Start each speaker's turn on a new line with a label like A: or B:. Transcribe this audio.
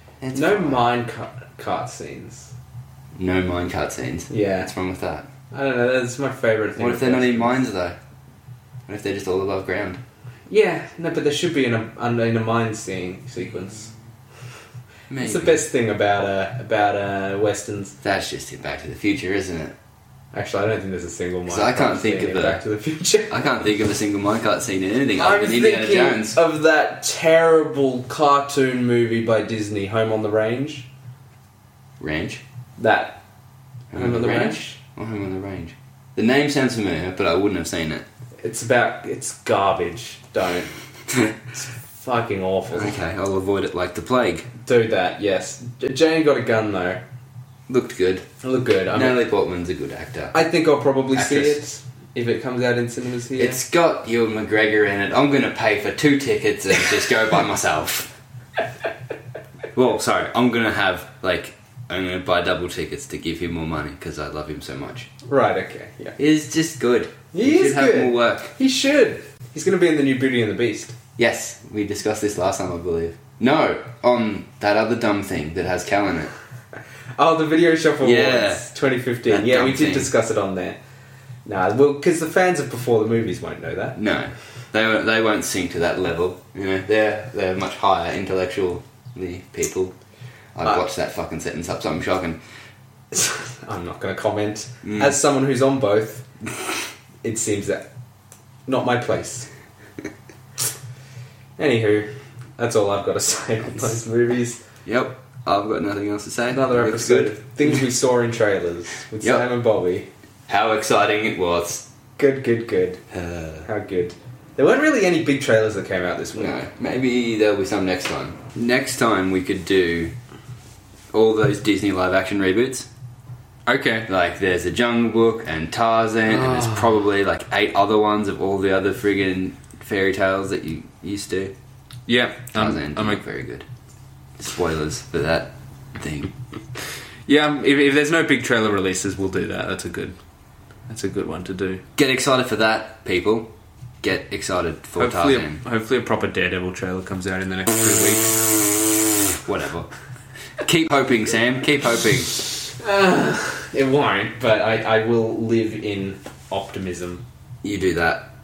A: It's
B: no
A: fine.
B: mine cart, cart scenes.
A: No mine cutscenes.
B: Yeah.
A: What's wrong with that?
B: I don't know. That's my favorite thing.
A: What if they're not in
B: Westerns.
A: mines though? What if they're just all above ground?
B: Yeah, no, but there should be in a under- in a mine scene sequence.
A: Maybe.
B: It's the best thing about uh, about uh, westerns.
A: That's just in Back to the Future, isn't it?
B: Actually, I don't think there's a single mine.
A: So I can't
B: cart
A: think
B: scene
A: of
B: in
A: the-
B: Back to the Future.
A: I can't think of a single minecart scene in anything other
B: I'm
A: than Indiana
B: thinking
A: Jones.
B: of that terrible cartoon movie by Disney, Home on the Range.
A: Range.
B: That Home on the Range.
A: Or Home on the Range. The name sounds familiar, but I wouldn't have seen it.
B: It's about it's garbage. Don't. It's fucking awful.
A: okay, I'll avoid it like the plague.
B: Do that. Yes. J- Jane got a gun though.
A: Looked good.
B: Look good. I mean,
A: Natalie Portman's a good actor.
B: I think I'll probably
A: Actress.
B: see it if it comes out in cinemas here.
A: It's got Ewan McGregor in it. I'm going to pay for two tickets and just go by myself. well, sorry, I'm going to have, like, I'm going to buy double tickets to give him more money because I love him so much.
B: right. Okay. Yeah.
A: He's just good.
B: He
A: should
B: is
A: have
B: good.
A: more work.
B: He should. He's going to be in the new Beauty and the Beast.
A: Yes, we discussed this last time, I believe. No, on that other dumb thing that has Cal in it.
B: Oh, the Video Shop Awards
A: Yeah.
B: 2015.
A: That
B: yeah,
A: dumb
B: we did
A: thing.
B: discuss it on there. Nah, well, because the fans of Before the Movies won't know that.
A: No, they won't, they won't sink to that level. You know, they're they're much higher intellectually people. I've
B: Ah.
A: watched that fucking sentence up, so I'm shocking.
B: I'm not going to comment.
A: Mm.
B: As someone who's on both, it seems that not my place. Anywho, that's all I've got to say on those movies.
A: Yep, I've got nothing else to say.
B: Another
A: Looks
B: episode of things we saw in trailers with
A: Yep.
B: Sam and Bobby.
A: How exciting it was!
B: Good, good, good.
A: Uh,
B: How good. There weren't really any big trailers that came out this week.
A: no, maybe there'll be some next time. Next time we could do all those Disney live action reboots.
B: Okay.
A: Like there's a Jungle Book and Tarzan, and
B: Ah.
A: there's probably like eight other ones of all the other friggin' fairy tales that you used to.
B: Yeah, Um,
A: Tarzan, I'm very good. Spoilers for that thing.
B: Yeah, um, if, if there's no big trailer releases, we'll do that. That's a good, that's a good one to do.
A: Get excited for that, people. Get excited for
B: Hopefully, a,
A: Tarzan.
B: hopefully a proper Daredevil trailer comes out in the next three weeks.
A: Whatever. Keep hoping, Sam. Keep hoping.
B: It won't, but I, I will live in optimism.
A: You do that.